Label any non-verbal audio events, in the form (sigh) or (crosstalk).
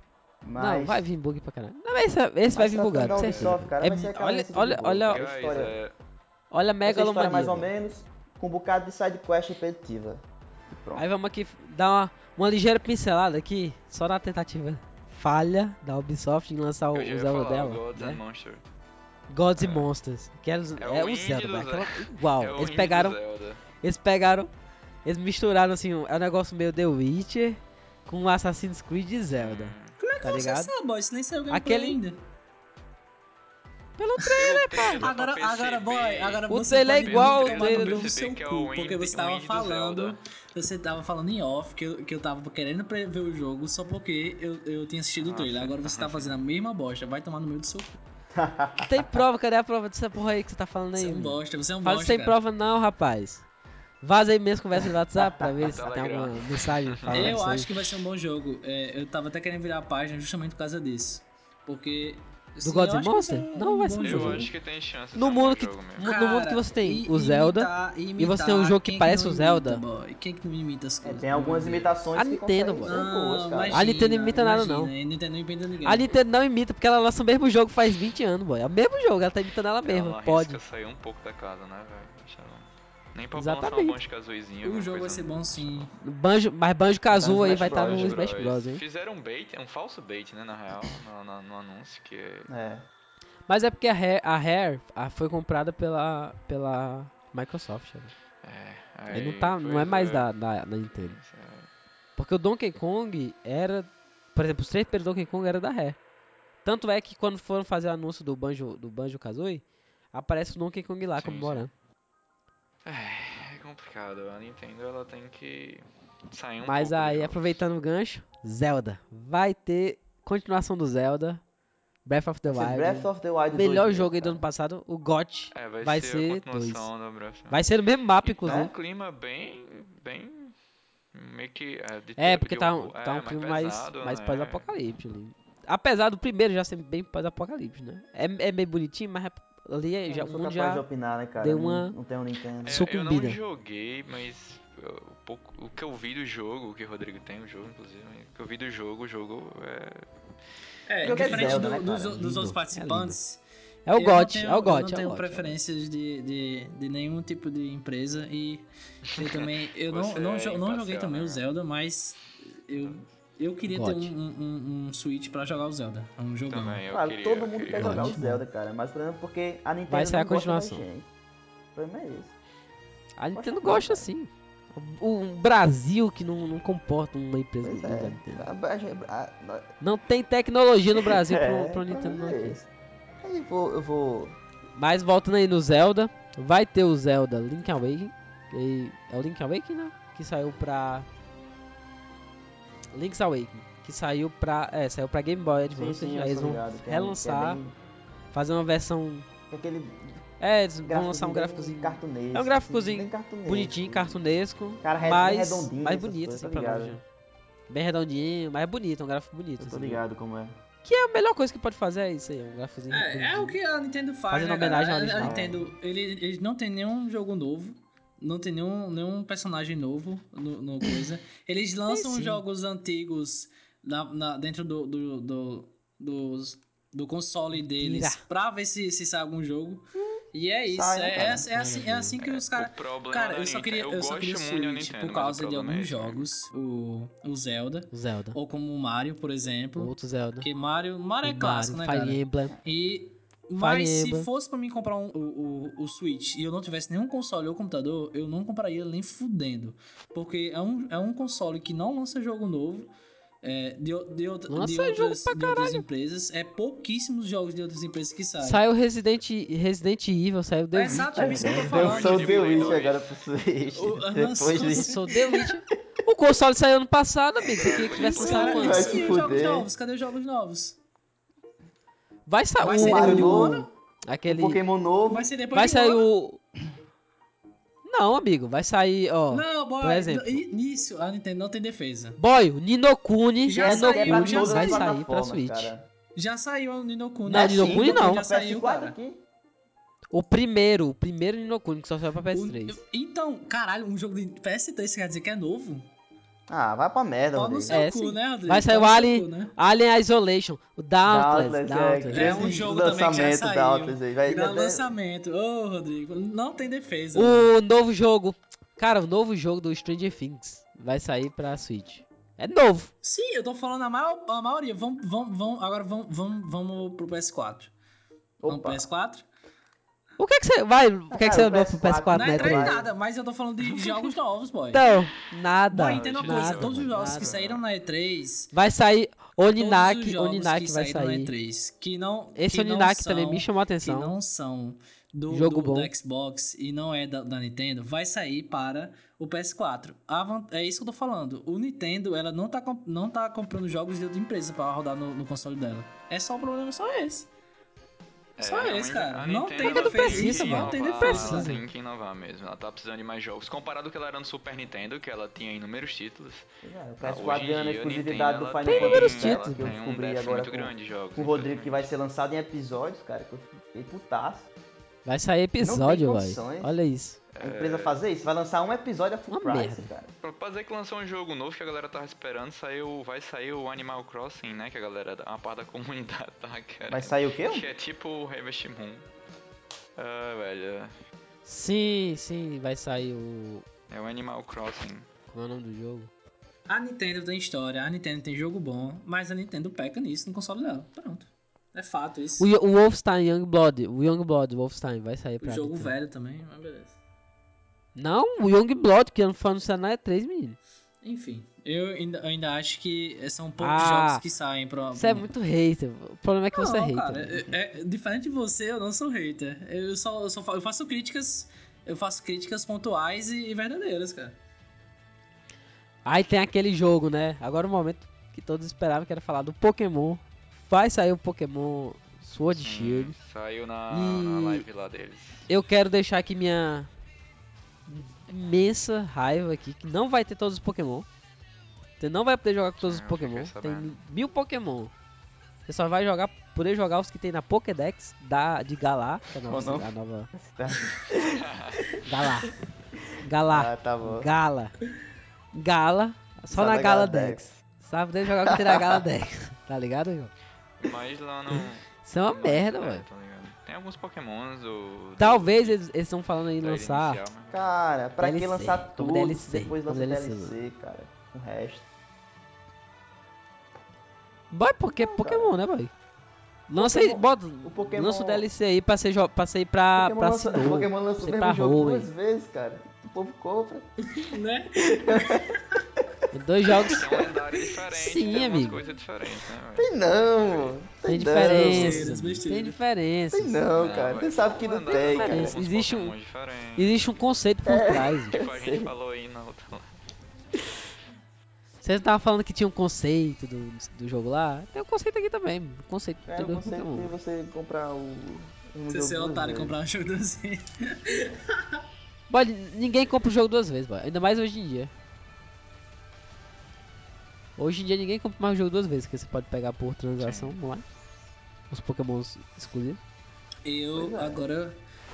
Mas Não, vai vir bug pra caralho. Não, mas esse, esse vai mas tá vir só bugado, da com Ubisoft, certeza. cara, É vai ser bi- aquela olha, receita de olha, bug. olha, Eu- Guys, história. é, olha a essa história megalomania. mais ou velho. menos, com um bocado de side quest repetitiva. E pronto. Aí vamos aqui dar uma, uma ligeira pincelada aqui, só na tentativa falha da Ubisoft em lançar o, eu o já ia Zelda falar, dela. Gods né? and Monsters. Gods and Monsters. Que é, os- É o é o indie Zelda, do velho. Zelda. aquela- Igual. É o é. eles indie do pegaram. Zelda. Eles pegaram. Eles misturaram assim, um- é um negócio meio The Witcher com Assassin's Creed e Zelda. Hum. Como é que Tá você ligado? sabe, ó? Isso nem saiu gameplay Aquele- ainda. Pelo Pelo trailer, dá Agora, pra agora, perceber- boy, agora O você trailer é pode igual ao tomar no trailer cu do- seu que é cu, o porque indie- você o tava indie do falando, Zelda. você tava falando em off que eu, que eu tava querendo pre- ver o jogo só porque eu, eu tinha assistido o Ah, trailer. sim. Agora você tá fazendo a mesma bosta, vai tomar no meio do seu cu. Não tem prova, cadê a prova dessa porra aí que você tá falando aí? Você é um menino? bosta, você é um Fala bosta. sem cara. prova não, rapaz. Vaza aí mesmo conversa do WhatsApp (laughs) pra ver se tem Telegram. alguma mensagem falando Eu isso aí. acho que vai ser um bom jogo. É, eu tava até querendo virar a página justamente por causa disso. Porque. assim, Do God eu of acho que vai ser Monster? Não, vai ser um bom bom Eu jogo. acho que tem chance de No ser um mundo bom que- jogo mesmo. no- mundo que você tem o i- Zelda, imitar- e você tem um imitar, jogo que quem é parece não o Zelda? Imita, boy? Quem é que não imita as É, coisas? tem algumas Meu Deus. imitações A que Nintendo, conseguem boy. ser boas, cara. imagina, A Nintendo não imita nada, não. imagina, A Nintendo não imita ninguém. A Nintendo não imita, porque ela lança o mesmo jogo faz 20 anos, boy. É o mesmo jogo, ela tá imitando ela Ela não mesma. arrisca Pode. sair um pouco da casa, né, velho? Deixa ela- Nem pra lançar um Exatamente. monte de casuizinho. o jogo vai ser bom sim. Banjo, mas Banjo Kazoo Tá no aí vai estar Smash no Bros. Smash Bros, hein? Fizeram um bait, é um falso bait, né, na real, no, no- no anúncio, que é... É. Mas é porque a Rare, a Rare a- foi comprada pela, pela Microsoft. né? é, Aí aí, não, tá, não é pois mais da, da, da Nintendo. É, Porque o Donkey Kong era. Por exemplo, os três primeiros Donkey Kong eram da Rare. Tanto é que quando foram fazer o anúncio do Banjo, do Banjo Kazooie, aparece o Donkey Kong lá Sim, comemorando. é complicado, a Nintendo, ela tem que sair um pouco Mas dos aí, é jogos. aproveitando o gancho, Zelda. Vai ter continuação do Zelda. Breath of the Vai ser Wild. Breath of the Wild melhor 2 jogo aí do cara. ano passado, o GOT. É, vai, vai ser, ser a continuação da Breath of the Vai ser né? no mesmo mapa, E Tá um inclusive. clima bem. bem. meio que. É, de É, ter- porque de tá um, horror. tá um É, clima mais, pesado, mais né? pós-apocalipse ali. Apesar do primeiro já ser bem pós-apocalipse, né? É, é meio bonitinho, mas ali é, Eu já, não o sou mundo capaz já... de opinar, né, cara? deu Eu não- uma- Não tenho Nintendo. É, Eu Sucumbida. não joguei, mas eu- o, pouco, o que eu vi do jogo, o que o Rodrigo tem, o jogo, inclusive, o que eu vi do jogo, o jogo é. É, Jogo é diferente Zelda, do- né, dos, cara? dos Lindo. outros É participantes. É o eu não GOT, tenho- é o GOT, Eu não é o tenho GOT. preferências de, de, de nenhum tipo de empresa e eu também. Eu não, Você não, é jo- não imparcial, joguei também né, o cara? Zelda, mas eu, eu queria ter Gote. um, um, um- um Switch pra jogar o Zelda. É um jogão. Também, eu Claro, queria. todo eu mundo queria. quer jogar o Ótimo. Zelda, cara. Mas o problema é porque a Nintendo Vai sair não a gosta da continuação. gente. O problema é esse. A Nintendo Gosta gosta muito, sim. O o Brasil que não, não comporta uma empresa Pois do é. da Nintendo. A- a gente- a- a- Não tem tecnologia no (laughs) Brasil É, pro, pro Nintendo não pois é. crescer. Aí vou, eu vou. Mas voltando aí no Zelda, vai ter o Zelda Link Awakening. que É o Link Awakening, né? Que saiu pra... Link's Awakening. Que saiu pra... É, saiu pra Game Boy Sim, Advance. sim, eu aí eles tô vão ligado. que é- que é relançar, bem- fazer uma versão... que é aquele É, eles vão gráficozinho lançar um bem gráficozinho cartunesco. É um gráficozinho assim, bem cartunesco. bonitinho, cartunesco. Cara, re- bem mais, redondinho, mais essas bonito, coisas, assim, tá pra nós. ligado? já. Bem redondinho, mas é bonito, é um gráfico bonito. Eu tô assim. ligado como é. Que é a melhor coisa que pode fazer, é isso aí, um gráficozinho. É, é o bonitinho. que a Nintendo faz. Fazendo né, cara? homenagem ao A- A original. Nintendo, ele, ele não tem nenhum jogo novo. Não tem nenhum, nenhum personagem novo no, (coughs) no coisa. Eles lançam sim. jogos antigos na, na- dentro do, do, do, dos- do console deles Mentira. pra ver se, se sai algum jogo. Hum. E é isso. Sai, né, é, cara? é assim, é assim que os caras. O problema Cara, da eu só Nintendo- queria, eu só gosto queria o muito da Switch Nintendo, por mas o causa de problema é alguns esse, né? jogos. O, o Zelda. O Zelda. Ou como o Mario, por O exemplo. outro Zelda. Porque Mario, Mario é o clássico, né, Mario, cara? Fire Emblem. E mas se Emblem. fosse pra mim comprar um- o, o, o Switch e eu não tivesse nenhum console ou computador, eu não compraria nem fudendo. Porque é um, é um console que não lança jogo novo. é, de, o- de, outra- de Lança jogo outras, pra de outras empresas. É pouquíssimos jogos de outras empresas que saem. Saiu Resident, Resident Evil, saiu The É Witcher. exatamente isso que eu tô Eu falando. tipo, sou de The Play Witch dois. agora pro Switch. O- (laughs) Depois lançou- Eu disso. sou The (laughs) Witcher. O console saiu ano passado, amigo. Se tivesse Os Os saído caras vai nem se quando? lançam jogos fuder. novos. Cadê os jogos novos? Vai sair Vai o, sair Mario depois de um ano? novo, um aquele Pokémon novo. Vai ser depois Vai de um sair ano? o Não, amigo, vai sair, ó. Não, boy. por exemplo. e- Nisso, a Nintendo não tem defesa. Boy, o Ninokuni, Já saiu, Essa é pra já Ninokuni todas vai as saiu. sair pra plataformas, Switch. cara. É assim, Já saiu o Ninokuni. Não, né? o Ninokuni Ninokuni não. Já saiu, PS4 cara. aqui. O primeiro, o primeiro Ninokuni que só saiu pra PS3. O- Então, caralho, um jogo de PS3 quer dizer que é novo? Ah, vai pra merda, Pau no Rodrigo. seu É, cu, sim. né, Rodrigo? Vai sair Pau o no seu Alien, cu, né? Alien Isolation, o Dauntless, Dauntless, Dauntless. É um Esse jogo também que já lançamento, saiu. Dauntless aí, vai- Gran ainda tem- lançamento. Ô, Rodrigo, não tem defesa. O novo jogo, cara, o novo jogo do Stranger Things vai sair pra Switch. É novo. Sim, eu tô falando a, maior, a maioria. Vamos, vamos, vamos, agora vamos, vamos, vamos pro PS4. Vamos pro Opa. PS4? O que é que você vai? O que é que Cara, você o andou pro PS4 não Não né, é entra em Trey? nada, mas eu tô falando (laughs) de jogos novos, boy. Então, nada. boy, entenda uma coisa, nada, todos os jogos nada. que saíram na E3, Vai sair todos Oninak, os jogos Oninak que vai saíram na sair. E3, que não Esse que não Oninak são- também me chamou a que atenção. não são do, Jogo do- bom. do Xbox e não é da, da Nintendo, vai sair para o PS4. A van- é isso que eu tô falando. O Nintendo, ela não tá, comp- não tá comprando jogos de outra empresa pra rodar no, no console dela. É só o problema, é só esse. Só É, a esse, Nintendo- cara. a Não Nintendo é tem ela defesa, tem que mano. Não tem inovar, defesa. Ela tem que inovar mesmo. Ela tá precisando de mais jogos. Comparado com o que ela era no Super Nintendo, que ela tinha inúmeros títulos. É, o hoje PS4 em ganhando a dia, exclusividade do Nintendo, Final ela tem- Fantasy ela VII, que eu tem um descobri déficit agora muito com, grande de jogos, com o Rodrigo, que vai infelizmente. ser lançado em episódios, cara, que eu fiquei putaço. Vai sair episódio, Não tem velho. condições. Olha isso. É. A empresa fazer isso, vai lançar um episódio a full Uma price, merda. cara. Pra dizer que lançou um jogo novo que a galera tava esperando, saiu, vai sair o Animal Crossing, né? Que a galera, uma parte da comunidade (laughs) tá querendo. Vai sair o quê? Um? Que é tipo o Harvest Moon. Ah, velho. Sim, sim, vai sair o. É o Animal Crossing. Como é o nome do jogo? A Nintendo tem história, a Nintendo tem jogo bom, mas a Nintendo peca nisso no console dela. Pronto. É fato isso. O, Yo- o Wolfenstein Youngblood. O Youngblood Wolfenstein vai sair O pra. jogo Nintendo. velho também, mas beleza. Não, o Youngblood, que não é foi anunciado na E3, menino. Enfim, eu ainda, ainda acho que são poucos Ah, jogos que saem pra. Você é muito hater. O problema é que Não, você é hater. cara, velho. é- é- diferente de você, eu não sou hater. Eu só, eu só fa- eu faço críticas, eu faço críticas pontuais e, e verdadeiras, cara. Aí tem aquele jogo, né? Agora o momento que todos esperavam, que era falar do Pokémon. Vai sair o Pokémon Sword e Shield. Hum, saiu na, E- na live lá deles. Eu quero deixar aqui minha imensa raiva aqui, que não vai ter todos os Pokémon. Você não vai poder jogar com todos Sim, os eu Pokémon. fiquei Tem sabendo. mil Pokémon. Você só vai jogar, poder jogar os que tem na Pokédex da, de Galar, que é a Ou nova. não. A nova Tá. Galar. Galar. (laughs) Ah, tá bom. Gala. Gala. Só na Gala Dex. Sabe poder jogar com tirar Gala (laughs) Dex. Tá ligado, Igor? Mas lá no. Isso é (laughs) uma no- merda, é, velho. tá ligado? Tem alguns Pokémons do. do- Talvez eles eles estão falando em da ilha lançar. Tá inicial, né? mas- Cara, pra DLC, que lançar como tudo? DLC, depois como lança DLC, DLC, cara. O resto. Boy, porque é Pokémon, né, boy? Lança aí, tá. Pokémon- bota. o Pokémon- Lança o DLC aí pra ser, jo- pra ser pra, Pokémon pra lança, Sinnoh, Pokémon lança o pra ser pra mesmo jogo Hoenn. duas vezes, cara. O povo compra. Né? Dois jogos. É um lendário diferente, Sim, tem amigo. coisa diferente, né, velho? Tem não. Tem Besteiras, diferença. besteiras. Tem diferença. Tem não, cara. velho, Você sabe que um não lendário tem, com cara. diferença. alguns Existe um- Pokémons diferentes. Existe um conceito por trás. gente. Tipo, a gente falou aí na outra live. Vocês estavam falando que tinha um conceito do, do jogo lá. Tem um conceito aqui também. Um conceito É, do eu consigo Pokémon. que você comprar o. Um Você jogo ser duas otário e vezes. comprar um jogo (laughs) assim. Boy, ninguém compra o jogo duas vezes, boy. Ainda mais hoje em dia. Hoje em dia ninguém compra mais o jogo duas vezes, porque você pode pegar por transação lá. Os Pokémons exclusivos. Eu Pois é. agora.